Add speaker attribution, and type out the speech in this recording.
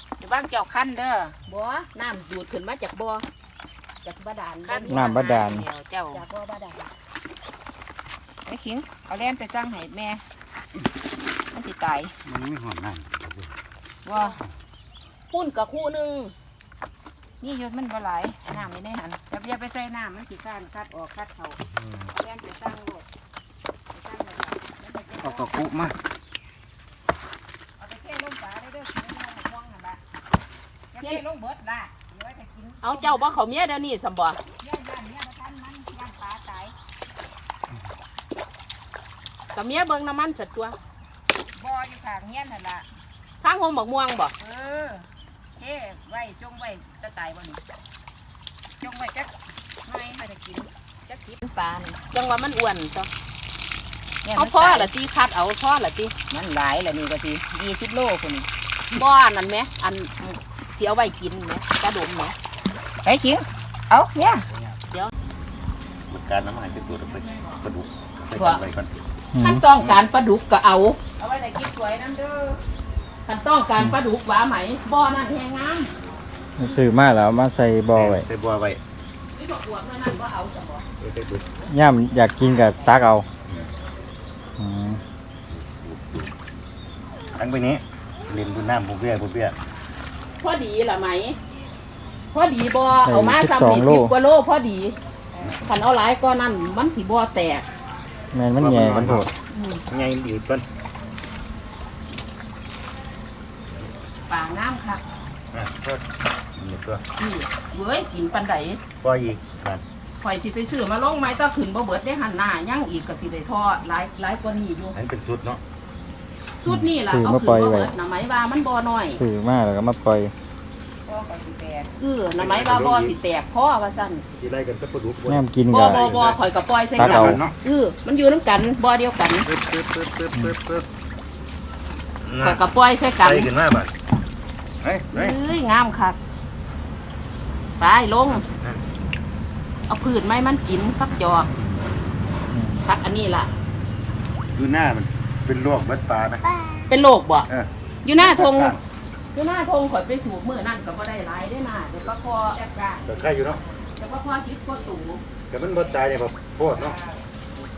Speaker 1: เดี๋ยวบ้างเจ้าขั้นเด้อ
Speaker 2: บ่น้ำดูดขึ้นมาจากบ่อจากบาดาล
Speaker 1: น
Speaker 3: น้ำบาดาล
Speaker 1: เดี๋ยวเจ้า
Speaker 2: จากบ่อบาดาล
Speaker 1: ไอ้ขิงเอาแล่นไปสร้างให้แม่ สิตาย
Speaker 4: มันมีหอมนั่น
Speaker 1: ว่า
Speaker 2: พุ่นกับคู่หนึง
Speaker 1: นี่ยศมันบ่หลายเอาน้ำไม่ได้หันแต่อย่าไปใส่น้ำมันสิข้านคัดออกคัดเขาเอาแล่นไปสร้างโลดไปสร้างเลยล่ะมันจะเป็น
Speaker 4: เอากระคุมา
Speaker 1: เอาไปเทลงฝาได้เด้อสิมันเอาม่วงหั่นล่ะอย่าเทลงเบิดล่ะเดี๋ยวจะกิน
Speaker 2: เอาเจ้าบ่เขาเมียเดี๋ยวนี้สำบ่
Speaker 1: ย่านย่านเนี่ยมาทันมันย่านปลาตาย
Speaker 2: กับเมียเบิ่งน้ำมันสัตว์ตัว
Speaker 1: บ่ อยู่ข้างเฮียนนั่นล่ะ
Speaker 2: ทางหงบักม่วงบ่
Speaker 1: เออเฮ้ไว้จงไว้จะตายบ่นี่จงไว้จักหน่อยให้ได้กินจักสิบปลานี่
Speaker 2: จังว่ามันอ้วนจ้ะ
Speaker 1: เนี่ย
Speaker 2: เอา
Speaker 1: มัน
Speaker 2: พ่อ
Speaker 1: ตาย
Speaker 2: ละตีคัดเอาพ่อละตี
Speaker 1: มันหลายแล้วนี่ก็สิยี่สิบโลคนนี้
Speaker 2: บ่อนั่นไหมอันที่เอาไว้กินไหมกระดมไหม
Speaker 1: ไปขิงเอาเนี่ย
Speaker 4: การน้ำมันเป็นตัวไปกระดูกใส่กันไว้ก่อน
Speaker 3: อืม
Speaker 2: ขั้นต้องการปลาดุกก็เอา
Speaker 1: เอาไว้ในกิ๊กสวยนั่นเด้อ
Speaker 2: ขั้นต้องการปลาดุกหวาไหมบ่อนั่นแหงงาม
Speaker 3: ซื้อมาแล้วเอามาใส่บ่อไว้
Speaker 4: ใส่บ่อไว้
Speaker 2: นี่บอกอวดเงินนั่นว่าเอาสมบ่
Speaker 4: ใส่บึก
Speaker 3: ย่ำอยากกินกับตักเอาอืม
Speaker 4: ทั้งไปนี้เล่นบนน้ำบุเบี้ยบุเบี้ย
Speaker 2: พอดีละไหมพอดีบ่เอามาซ้ำนี่สิบกว่าโลพอดีขันเอาหลายก็นั่นมันสิบ่แตก
Speaker 3: แม่นมันแย่กันโพด
Speaker 2: อืม
Speaker 4: ไงอีกก่อน
Speaker 2: ป่างามค่ะ
Speaker 4: อะก็นี่ตัว
Speaker 2: อือเว้ยกินปันได
Speaker 4: ปล่อยอีกนั่น
Speaker 2: ข่อยสิไปซื้อมาลงไม้ต้าขึ้นบ่เบิดได้หันหน้ายังอีกก็สิได้ทอดหลายหลายกว่านี้อยู่
Speaker 4: อันเป็นสุดเนาะ
Speaker 2: สุดนี่ล่ะเอาขึ้นบ่เบิดน่ะไหมว่ามันบ่น้อย
Speaker 3: ซื้อมาแล้วก็มาปล่อย
Speaker 1: ก็กับสิแปด
Speaker 2: เออน่ะไหมว่าบ่สิแตกพ่อว่าซั่น
Speaker 4: ที่ไล่กันก็กระดูก
Speaker 3: ย่ำกิน
Speaker 2: บ่
Speaker 3: กับ
Speaker 2: บ่บ่ข่อยก็ปล่อยใส่
Speaker 3: ตัด
Speaker 2: กั
Speaker 3: เอา
Speaker 2: นเออมันอยู่นํกันบ่เดียวกัน
Speaker 4: ปึ๊บปึ๊บปึ๊บปึ๊บปึ๊บปึ๊บ
Speaker 2: ข่อยก็ปล่อยใส่กัน
Speaker 4: ใส่กันมาบ้านเฮ้ยเฮ้ย
Speaker 2: เอ้ยงามคักไปลงเอาพืชไม้มันกินพักจอกพักอันนี้ล่ะ
Speaker 4: ดูหน้ามันเป็นโรคเบ็ดปลานะ
Speaker 2: เป็นโรคบ่
Speaker 4: เออ
Speaker 2: อยู่หน้าทง อยู่หน้าทงข่อยไปสูบมือนั่นก็บ่ได้หลายได้มาเดี๋ยวก็พอแอบกา
Speaker 4: แต่ใกล้อยู่เนาะ
Speaker 2: เดี๋ยวก็พอชิดก็ตู่
Speaker 4: แต่มันบ่ตายเนี่ยแบบโคตรเนาะ